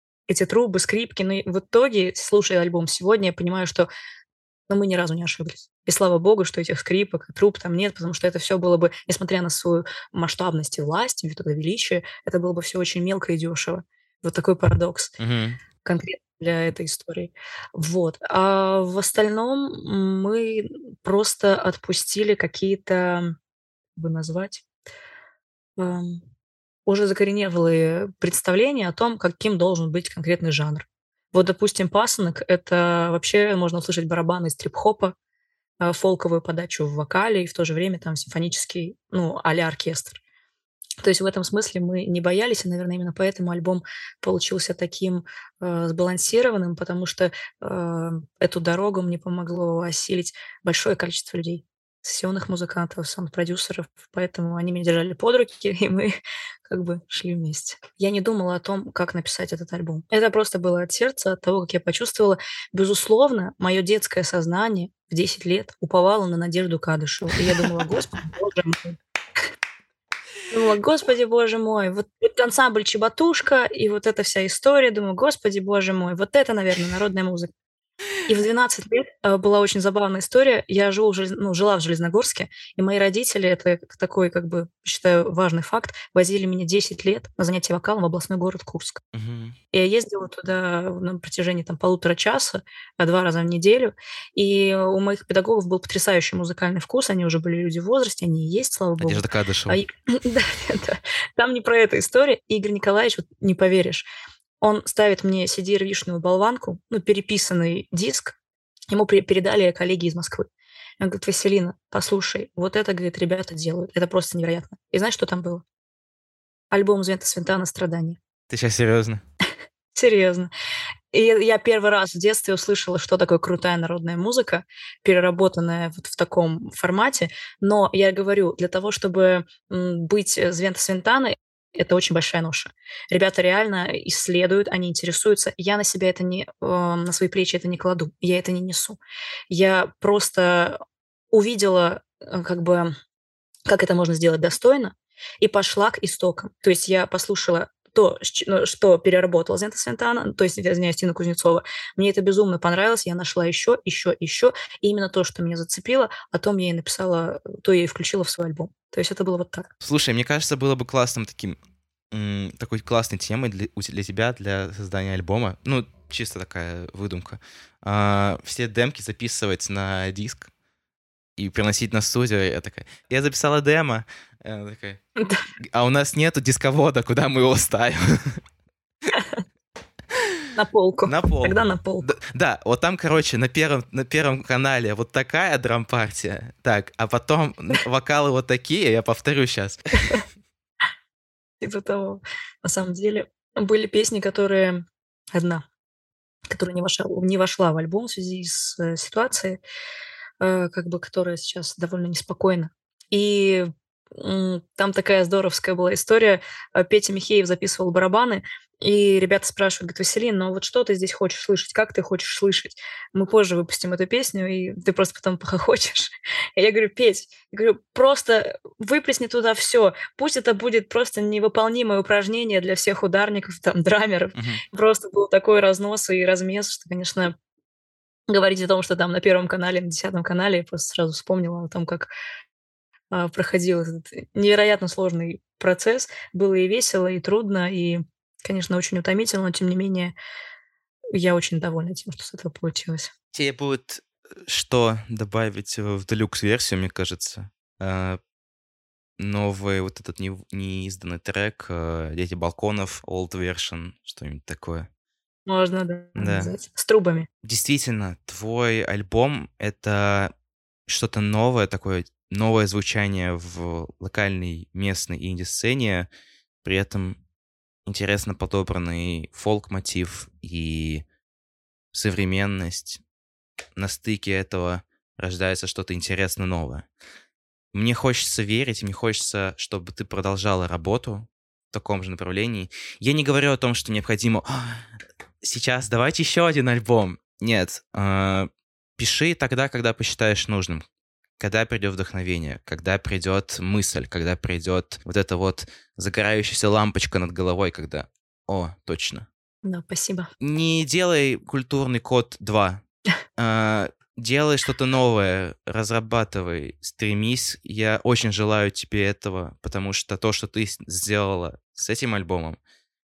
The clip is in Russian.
эти трубы, скрипки. Но и в итоге, слушая альбом сегодня, я понимаю, что, ну, мы ни разу не ошиблись. И слава богу, что этих скрипок и труб там нет, потому что это все было бы, несмотря на свою масштабность и власть, вот это величие, это было бы все очень мелко и дешево. Вот такой парадокс Мгм. конкретно для этой истории. Вот. А в остальном мы просто отпустили какие-то, как бы назвать, ам, уже закоренелые представления о том, каким должен быть конкретный жанр. Вот, допустим, пасынок- это вообще можно услышать барабаны из трип-хопа, а, фолковую подачу в вокале и в то же время там симфонический, ну, а-ля оркестр. То есть в этом смысле мы не боялись, и, наверное, именно поэтому альбом получился таким, э, сбалансированным, потому что, э, эту дорогу мне помогло осилить большое количество людей, сессионных музыкантов, саунд-продюсеров, поэтому они меня держали под руки, и мы как бы шли вместе. Я не думала о том, как написать этот альбом. Это просто было от сердца, от того, как я почувствовала. Безусловно, мое детское сознание в 10 лет уповало на Надежду Кадышеву, и я думала: "Господи, боже мой". Думала: "Господи, боже мой, вот вот ансамбль "Чебатушка" и вот эта вся история". Думаю: "Господи, боже мой, вот это, наверное, народная музыка". И в 12 лет, э, была очень забавная история. Я живу ну, жила в Железногорске, и мои родители, это такой, как бы, считаю, важный факт, возили меня 10 лет на занятия вокалом в областной город Курск. Мгм. И я ездила туда на протяжении там полутора часа, а, 2 раза в неделю. И у моих педагогов был потрясающий музыкальный вкус. Они уже были люди в возрасте, они и есть, слава богу. Надежда Кадышева. А да, да. Там не про эту историю. Игорь Николаевич, вот не поверишь, он ставит мне CD-рвишную болванку, ну, переписанный диск. Ему передали коллеги из Москвы. Он говорит: "Василина, послушай, вот это, говорит, ребята делают. Это просто невероятно". И знаешь, что там было? Альбом Звента Свинтана "Страдания". Ты сейчас серьезно? Серьезно. И я первый раз в детстве услышала, что такое крутая народная музыка, переработанная вот в таком формате. Но я говорю, для того, чтобы, быть, Звента Свинтаной, это очень большая ноша. Ребята реально исследуют, они интересуются. Я на себя это не, а, на свои плечи это не кладу, я это не несу. Я просто увидела, э, как бы, как это можно сделать достойно, и пошла к истокам. То есть я послушала то, с ч ну, что переработала Звента Свинтана, то есть, извиняюсь, Тина Кузнецова. Мне это безумно понравилось, я нашла еще, еще, еще. И именно то, что меня зацепило, о том я и написала, то я и включила в свой альбом. То есть это было вот так. Слушай, мне кажется, было бы классным таким, такой классной темой для для тебя, для создания альбома. Ну, чисто такая выдумка. А, все демки записывать на диск и приносить на студию. Я такая: "Я записала демо". И она такая: Да. "А у нас нету дисковода, куда мы его ставим?" На полку. На полку. Тогда на полку. Д да, вот там, короче, на первом на первом канале вот такая драм-партия, так, а потом вокалы вот такие, я повторю щас. Типа того. На самом деле были песни, которые одна, которая не вошла не вошла в альбом в связи с, э, ситуацией, э, как бы, которая сейчас довольно неспокойна. И, там такая здоровская была история. Э, Петя Михеев записывал барабаны, и ребята спрашивают, говорят: "Василин, ну вот что ты здесь хочешь слышать? Как ты хочешь слышать? Мы позже выпустим эту песню, и ты просто потом похохочешь". И я говорю: "Петь, я говорю, просто выплесни туда всё. Пусть это будет просто невыполнимое упражнение для всех ударников, там, драмеров". Мгм. Просто был такой разнос и размес, что, конечно говорить о том, что там на Первом канале, на Десятом канале, я просто сразу вспомнила о том, как, проходил этот невероятно сложный процесс. Было и весело, и трудно, и, конечно, очень утомительно, но тем не менее я очень довольна тем, что с этого получилось. Тебе будет э, что добавить в делюкс-версию, мне кажется. А, новый вот этот не, неизданный трек э, «Дети балконов», old version, что-нибудь такое. Можно, да, Да. назвать. С трубами. Действительно, твой альбом — это что-то новое, такое новое звучание в локальной местной инди-сцене, при этом интересно подобранный фолк-мотив и современность. На стыке этого рождается что-то интересно новое. Мне хочется верить, мне хочется, чтобы ты продолжала работу в таком же направлении. Я не говорю о том, что необходимо «А, сейчас давайте еще один альбом. Нет, э, пиши тогда, когда посчитаешь нужным. Когда придет вдохновение, когда придет мысль, когда придет вот эта вот загорающаяся лампочка над головой, когда «О, точно». Да, спасибо. Не делай культурный код 2. Э, делай что-то новое, разрабатывай, стремись. Я очень желаю тебе этого, потому что то, что ты сделала с этим альбомом,